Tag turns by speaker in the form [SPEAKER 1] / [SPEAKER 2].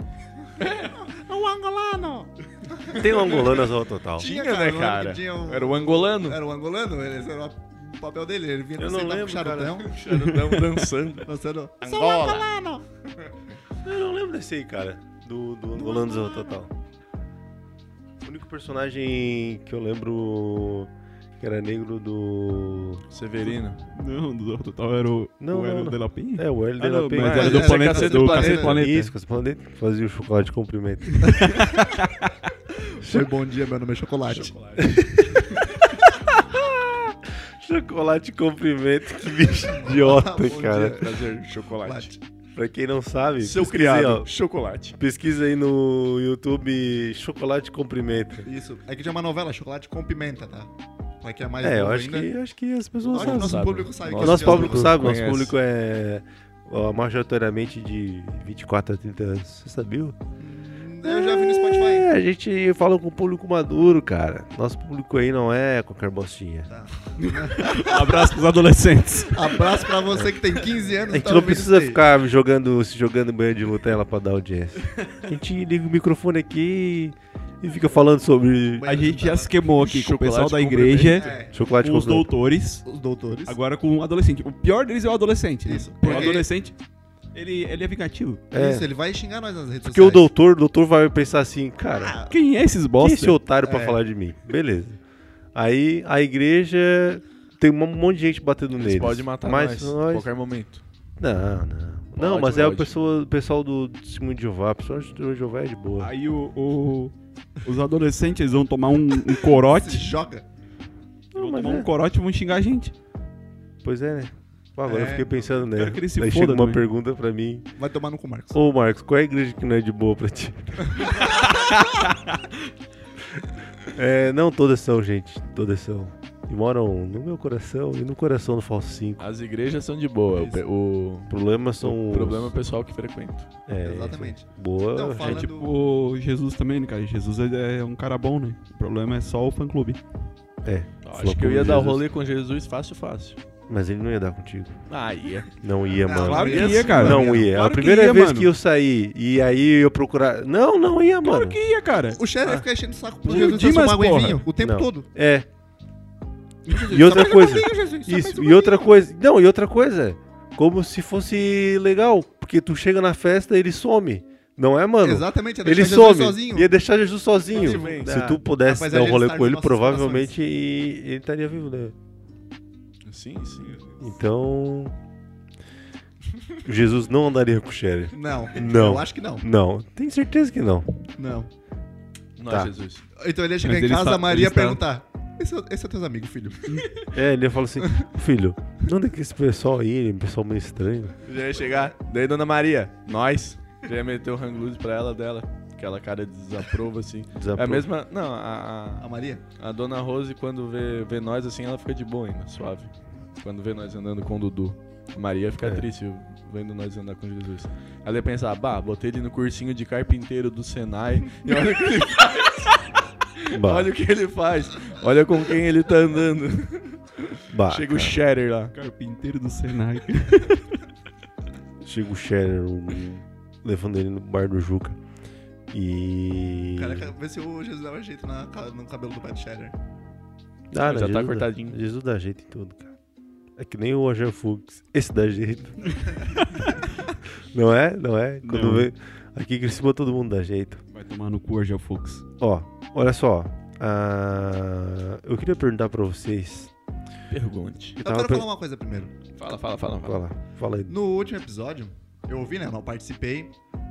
[SPEAKER 1] o angolano!
[SPEAKER 2] Tem um angolano na Zorra Total.
[SPEAKER 3] Tinha,
[SPEAKER 1] Tinha,
[SPEAKER 3] né,
[SPEAKER 1] cara, eu lembro que
[SPEAKER 3] cara?
[SPEAKER 1] tinha um-
[SPEAKER 3] Era o angolano.
[SPEAKER 1] Era o angolano, ele era o papel dele. Ele vinha
[SPEAKER 2] Eu não
[SPEAKER 1] sentar com o
[SPEAKER 2] lembro,
[SPEAKER 1] charutão.
[SPEAKER 2] cara.
[SPEAKER 3] Charutão dançando.
[SPEAKER 1] Dançando.
[SPEAKER 3] Angola.
[SPEAKER 2] Eu não lembro desse aí, cara. Do, do Angolano Zorro Total. O único personagem que eu lembro que era negro do.
[SPEAKER 3] Severino.
[SPEAKER 4] Não, do Total era o.
[SPEAKER 2] Não,
[SPEAKER 4] o era
[SPEAKER 2] não,
[SPEAKER 4] o
[SPEAKER 2] não.
[SPEAKER 4] de Lapinha?
[SPEAKER 2] É, o Hélio
[SPEAKER 4] Ah,
[SPEAKER 2] de
[SPEAKER 4] não,
[SPEAKER 2] la Penha.
[SPEAKER 4] mas
[SPEAKER 3] Mas
[SPEAKER 4] era do
[SPEAKER 3] era
[SPEAKER 4] planeta,
[SPEAKER 3] Cacete
[SPEAKER 4] do
[SPEAKER 3] Planeta.
[SPEAKER 4] Cacete Planeta.
[SPEAKER 2] Isso, que planeta que fazia o chocolate de comprimento.
[SPEAKER 1] Foi bom dia, meu nome é Chocolate.
[SPEAKER 2] chocolate de comprimento, que bicho idiota,
[SPEAKER 1] Bom
[SPEAKER 2] cara.
[SPEAKER 1] dia.
[SPEAKER 3] Prazer, chocolate.
[SPEAKER 1] Chocolate.
[SPEAKER 2] Pra quem não sabe,
[SPEAKER 3] Seu
[SPEAKER 2] pesquisa aí,
[SPEAKER 3] criado,
[SPEAKER 2] ó.
[SPEAKER 3] chocolate.
[SPEAKER 2] pesquisa aí no YouTube chocolate de comprimento.
[SPEAKER 1] Isso. É que tinha uma novela, Chocolate com Pimenta, tá? Pra quem é mais
[SPEAKER 2] É, eu
[SPEAKER 1] novo
[SPEAKER 2] acho
[SPEAKER 1] ainda.
[SPEAKER 2] que, acho que as
[SPEAKER 1] Eu
[SPEAKER 2] pessoas
[SPEAKER 1] acho que o
[SPEAKER 2] sabem.
[SPEAKER 1] nosso
[SPEAKER 3] sabe.
[SPEAKER 1] público sabe
[SPEAKER 2] O
[SPEAKER 3] Nossa,
[SPEAKER 2] nosso
[SPEAKER 1] que é
[SPEAKER 2] público
[SPEAKER 1] público.
[SPEAKER 2] sabe, nosso
[SPEAKER 3] conhece.
[SPEAKER 2] público é ó, majoritariamente de 24 a 30 anos. Você sabia?
[SPEAKER 1] Eu já vi no Spotify.
[SPEAKER 2] É, a gente fala com o público maduro, cara. Nosso público aí não é qualquer bostinha.
[SPEAKER 1] Tá.
[SPEAKER 4] Abraço pros adolescentes.
[SPEAKER 1] Abraço pra você que tem 15 anos.
[SPEAKER 2] A
[SPEAKER 1] e
[SPEAKER 2] gente
[SPEAKER 1] tá
[SPEAKER 2] não
[SPEAKER 1] ouvindo
[SPEAKER 2] precisa
[SPEAKER 1] isso aí.
[SPEAKER 2] ficar jogando, se jogando em banho de Nutella pra dar audiência. A gente liga o microfone aqui e fica falando sobre
[SPEAKER 4] A gente já se queimou aqui com o pessoal
[SPEAKER 3] Chocolate
[SPEAKER 4] da
[SPEAKER 3] com
[SPEAKER 4] igreja,
[SPEAKER 1] É,
[SPEAKER 2] chocolate
[SPEAKER 4] com os
[SPEAKER 2] com
[SPEAKER 4] doutores,
[SPEAKER 1] os doutores.
[SPEAKER 4] agora com o adolescente. O pior deles é o adolescente. né?
[SPEAKER 1] Isso,
[SPEAKER 4] Porque O
[SPEAKER 1] porque-
[SPEAKER 4] adolescente, ele, ele é vingativo.
[SPEAKER 2] É.
[SPEAKER 1] Isso, ele vai xingar nós nas redes
[SPEAKER 2] Porque o
[SPEAKER 1] sociais.
[SPEAKER 2] doutor, o doutor vai pensar assim, cara,
[SPEAKER 4] Quem é esses
[SPEAKER 2] quem é
[SPEAKER 4] bosta?
[SPEAKER 2] esse otário pra
[SPEAKER 1] É.
[SPEAKER 2] falar de mim? Beleza. Aí a igreja tem um monte de gente batendo
[SPEAKER 3] Eles
[SPEAKER 2] neles.
[SPEAKER 3] podem matar
[SPEAKER 2] mas
[SPEAKER 3] nós, a qualquer momento.
[SPEAKER 2] Não, não. não,
[SPEAKER 3] Pode,
[SPEAKER 2] mas é o
[SPEAKER 3] pode.
[SPEAKER 2] pessoa, pessoal do Testemunho de Jeová. O pessoal do Testemunho de Jeová é de boa.
[SPEAKER 4] Aí o, o- os adolescentes eles vão tomar um, um
[SPEAKER 1] Se
[SPEAKER 4] corote.
[SPEAKER 1] joga.
[SPEAKER 2] Não,
[SPEAKER 4] vão
[SPEAKER 2] mas
[SPEAKER 4] tomar
[SPEAKER 2] é.
[SPEAKER 4] um corote e vão xingar a gente.
[SPEAKER 2] Pois é, né? Pô, agora eu
[SPEAKER 1] É.
[SPEAKER 2] fiquei pensando nele.
[SPEAKER 4] Espero que ele se
[SPEAKER 2] Aí
[SPEAKER 4] foda
[SPEAKER 2] chega uma
[SPEAKER 4] também.
[SPEAKER 2] pergunta pra mim.
[SPEAKER 1] Vai tomar no cu, Marcos.
[SPEAKER 2] Ô, Marcos, qual é a igreja que não é de boa pra ti? é, não, todas são, gente. Todas são. E moram no meu coração e no coração do Falso 5.
[SPEAKER 3] As igrejas são de boa. O, pe- o-
[SPEAKER 2] O problema são
[SPEAKER 3] o
[SPEAKER 2] os...
[SPEAKER 3] problema é o pessoal que frequenta.
[SPEAKER 2] É,
[SPEAKER 1] Exatamente.
[SPEAKER 2] Boa,
[SPEAKER 1] Não,
[SPEAKER 2] gente.
[SPEAKER 1] falando-
[SPEAKER 4] É tipo o Jesus também, né, cara? Jesus é é um cara bom, né? O problema é só o fã-clube.
[SPEAKER 3] Acho que eu ia dar rolê com Jesus fácil, fácil.
[SPEAKER 2] Mas ele não ia dar contigo.
[SPEAKER 3] Ah, ia.
[SPEAKER 2] Não ia, mano.
[SPEAKER 4] Claro que
[SPEAKER 1] ia,
[SPEAKER 4] ia,
[SPEAKER 1] sim,
[SPEAKER 4] cara.
[SPEAKER 2] Não
[SPEAKER 1] Claro
[SPEAKER 2] ia. É
[SPEAKER 4] Claro
[SPEAKER 2] a
[SPEAKER 4] que
[SPEAKER 2] primeira
[SPEAKER 4] ia,
[SPEAKER 2] vez
[SPEAKER 4] mano.
[SPEAKER 2] que eu saí e aí eu procurar. Não, não ia, mano.
[SPEAKER 4] Claro que ia, cara.
[SPEAKER 1] O chefe
[SPEAKER 2] Ah.
[SPEAKER 1] vai ficar enchendo o saco pro
[SPEAKER 4] Não,
[SPEAKER 1] Jesus
[SPEAKER 4] Dimas,
[SPEAKER 1] transformar água em
[SPEAKER 4] porra.
[SPEAKER 1] vinho o tempo
[SPEAKER 2] Não.
[SPEAKER 1] todo.
[SPEAKER 2] É.
[SPEAKER 1] Jesus,
[SPEAKER 2] E outra
[SPEAKER 1] só mais um
[SPEAKER 2] coisa.
[SPEAKER 1] golinho, Jesus, só mais
[SPEAKER 2] Isso.
[SPEAKER 1] um
[SPEAKER 2] E outra
[SPEAKER 1] golinho.
[SPEAKER 2] coisa. Não, e outra coisa. Como se fosse legal. Porque tu chega na festa ele some. Não é, mano?
[SPEAKER 1] Exatamente, é deixar
[SPEAKER 2] Ele
[SPEAKER 1] Jesus
[SPEAKER 2] some.
[SPEAKER 1] sozinho. Tá
[SPEAKER 2] Ia deixar Jesus sozinho.
[SPEAKER 3] Sozinho.
[SPEAKER 2] Se tu pudesse
[SPEAKER 1] Apesar
[SPEAKER 2] dar um
[SPEAKER 1] de
[SPEAKER 2] rolê
[SPEAKER 1] ele
[SPEAKER 2] com ele,
[SPEAKER 1] estar de nossas
[SPEAKER 2] provavelmente
[SPEAKER 1] assim.
[SPEAKER 2] e- ele estaria vivo, né?
[SPEAKER 3] Sim, sim.
[SPEAKER 2] Então. Jesus não andaria com o Sherry.
[SPEAKER 1] Não,
[SPEAKER 2] Não.
[SPEAKER 1] eu acho que não.
[SPEAKER 2] Não, tenho certeza que não.
[SPEAKER 1] Não.
[SPEAKER 3] Não, é
[SPEAKER 2] Tá.
[SPEAKER 3] Jesus.
[SPEAKER 1] Então ele ia chegar
[SPEAKER 4] Mas
[SPEAKER 1] em
[SPEAKER 4] ele
[SPEAKER 1] casa,
[SPEAKER 4] está-
[SPEAKER 1] a Maria
[SPEAKER 4] ele está-
[SPEAKER 1] perguntar. Esse, é- esse é teus amigos, filho.
[SPEAKER 2] É, ele ia falar assim: filho, não é que esse pessoal aí, um pessoal meio estranho.
[SPEAKER 3] Já ia chegar. Daí, Dona Maria, nós. Já ia meter o hang pra ela dela. Aquela cara de desaprova, assim. É a
[SPEAKER 2] desaprova.
[SPEAKER 3] mesma. Não, a,
[SPEAKER 1] A
[SPEAKER 3] a-
[SPEAKER 1] Maria?
[SPEAKER 3] a dona Rose, quando vê, vê nós assim, ela fica de boa ainda, suave. Quando vê nós andando com o Dudu. A Maria fica
[SPEAKER 2] É.
[SPEAKER 3] triste vendo nós andar com Jesus. Ela ia pensar, bah, botei ele no cursinho de carpinteiro do Senai. E olha o que
[SPEAKER 2] Bah,
[SPEAKER 3] ele Olha o que ele faz. Olha com quem ele tá andando.
[SPEAKER 2] bah,
[SPEAKER 3] Chega o
[SPEAKER 2] Ah, cara.
[SPEAKER 3] Shatter lá.
[SPEAKER 4] Carpinteiro do Senai.
[SPEAKER 2] Chega o Scherer um- levando ele no bar do Juca. E.
[SPEAKER 1] O cara quer ver se o Jesus dava jeito na ca- no cabelo do pai do Shatter.
[SPEAKER 2] Ah,
[SPEAKER 3] Já tá cortadinho.
[SPEAKER 2] Dá, Jesus dá jeito em tudo, cara. É que nem o Roger Fuchs. Esse dá jeito. não é? Não é? Quando
[SPEAKER 4] Não.
[SPEAKER 2] vê. Aqui em Criciúma todo mundo dá jeito.
[SPEAKER 4] Vai tomar no cu, Argel Fux.
[SPEAKER 2] Ó, olha só. ah, eu queria perguntar pra vocês.
[SPEAKER 3] Pergunte.
[SPEAKER 2] Eu
[SPEAKER 1] Eu quero
[SPEAKER 2] per-
[SPEAKER 1] falar uma coisa primeiro.
[SPEAKER 3] Fala, fala, fala.
[SPEAKER 2] Vai
[SPEAKER 3] fala.
[SPEAKER 2] lá, fala aí.
[SPEAKER 1] No último episódio, eu ouvi, né? Não participei.